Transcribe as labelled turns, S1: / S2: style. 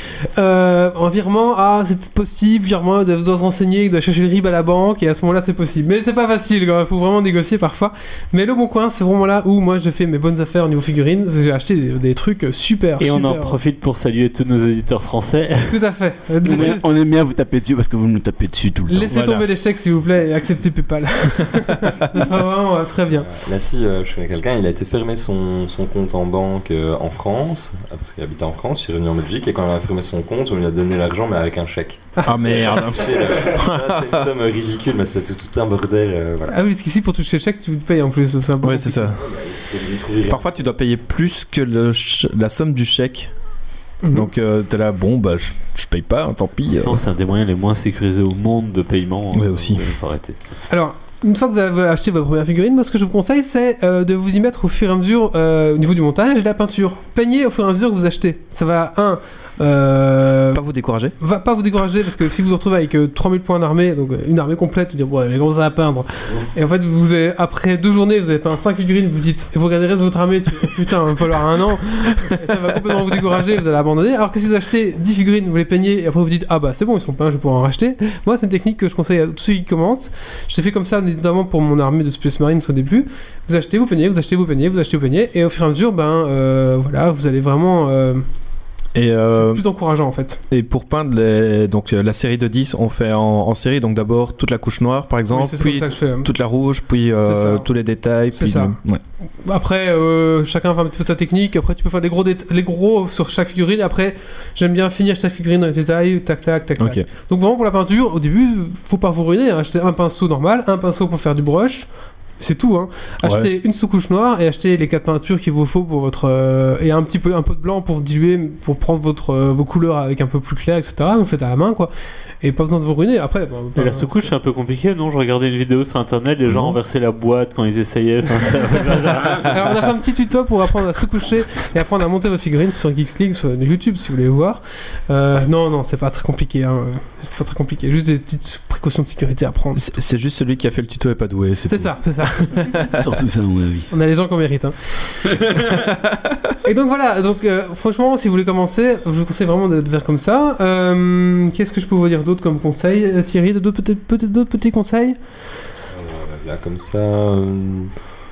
S1: Euh, en virement, ah c'est peut-être possible, virement, il doit doit se renseigner, il doit chercher le RIB à la banque, et à ce moment-là c'est possible. Mais c'est pas facile, il faut vraiment négocier parfois. Mais le bon coin, c'est vraiment là où moi je fais mes bonnes affaires au niveau figurines, j'ai acheté des, des trucs super.
S2: Et on en
S1: super.
S2: profite pour saluer tous nos éditeurs français.
S1: Tout à fait.
S3: On
S1: Laissez,
S3: aime- On aime bien vous taper dessus parce que vous nous tapez dessus tout le temps.
S1: laissez tomber les chèques s'il vous plaît, et acceptez PayPal. ça sera vraiment euh, très bien.
S4: Là-dessus, euh, je connais quelqu'un, il a été fermer son, son compte en banque euh, en France, euh, parce qu'il habitait en France, il est revenu en Belgique, et quand il a fermé son compte, on lui a donné l'argent, mais avec un chèque.
S5: Ah merde.
S4: Ça, c'est une somme ridicule, mais c'est tout, tout un bordel. euh, voilà.
S1: Ah oui, parce qu'ici pour toucher le chèque, tu te payes en plus. c'est un peu
S5: Ouais, c'est ça.
S4: Et lui trouver-
S5: Parfois, tu dois payer plus que le ch- la somme du chèque.
S1: Mhm.
S5: Donc, euh, t'es là, bon, bah, je je paye pas, hein, tant pis. euh.
S2: Pourtant, C'est un des moyens les moins sécurisés au monde de paiement.
S5: Ouais,
S2: euh,
S5: aussi.
S2: Il faut arrêter.
S1: Alors, une fois que vous avez acheté votre première figurine, moi ce que je vous conseille, c'est euh, de vous y mettre au fur et à mesure euh, au niveau du montage et de la peinture. Peignez au fur et à mesure que vous achetez. Ça va, un, euh,
S5: Pas vous décourager.
S1: va pas vous décourager parce que si vous vous retrouvez avec euh, 3000 points d'armée, donc euh, une armée complète, vous dites, ouais, mais comment ça à peindre Et en fait, vous avez, après deux journées, vous avez peint 5 figurines, vous dites, et vous regardez le reste de votre armée, tu fais, oh, putain, il va me falloir un an, et ça va complètement vous décourager, vous allez abandonner. Alors que si vous achetez 10 figurines, vous les peignez, et après vous dites, ah bah c'est bon, ils sont peints, je vais pouvoir en racheter. Moi, c'est une technique que je conseille à tous ceux qui commencent. Je l'ai fait comme ça, notamment pour mon armée de Space Marines au début. Vous achetez, vous peignez, vous achetez, vous peignez, vous achetez, vous peignez, et au fur et à mesure, ben euh, voilà, vous allez vraiment. euh,
S5: Et, euh,
S1: C'est plus encourageant en fait.
S5: et pour peindre les- donc, euh, la série de 10, on fait en, en série. Donc, d'abord toute la couche noire, par exemple,
S1: Oui, c'est comme
S5: puis
S1: ça que je fais. hein.
S5: toute la rouge, puis euh,
S1: C'est ça.
S5: tous les détails.
S1: C'est
S5: Puis
S1: ça.
S5: ouais.
S1: Après, euh, chacun fait un petit peu sa technique. Après, tu peux faire les gros, déta- les gros sur chaque figurine. Après, j'aime bien finir chaque figurine dans les détails. Tac, tac, tac, tac.
S5: Ok.
S1: Donc, vraiment, pour la peinture, au début, faut pas vous ruiner. hein. Achetez un pinceau normal, un pinceau pour faire du brush. C'est tout. Hein.
S5: Ouais.
S1: Achetez une sous-couche noire et achetez les quatre peintures qu'il vous faut pour votre. euh, et un petit peu, un peu de blanc pour diluer, pour prendre votre, euh, vos couleurs avec un peu plus clair, etc. Vous faites à la main, quoi. Et pas besoin de vous ruiner. Après, bah,
S2: Et
S1: bah,
S2: la sous-couche, c'est un peu compliqué, non Je regardais une vidéo sur internet, les gens
S5: Non.
S2: renversaient la boîte quand ils essayaient. enfin, ça-
S1: Alors on a fait un petit tuto pour apprendre à se coucher et apprendre à monter votre figurine sur Geeks League, sur YouTube si vous voulez voir. Euh, non, non, c'est pas très compliqué. Hein. euh, C'est pas très compliqué. Juste des petites précautions de sécurité à prendre.
S5: C'est c'est juste celui qui a fait le tuto et pas doué.
S1: C'est
S5: tout.
S1: ça, c'est ça.
S3: Surtout ça, à mon avis.
S1: On a les gens qu'on mérite. hein. et donc voilà, donc euh, franchement, si vous voulez commencer, je vous conseille vraiment de, de faire comme ça. Euh, Qu'est-ce que je peux vous dire d'autre comme conseil, euh, Thierry de- D'autres peut-être peut-être d'autres petits conseils
S4: Là, comme ça, euh,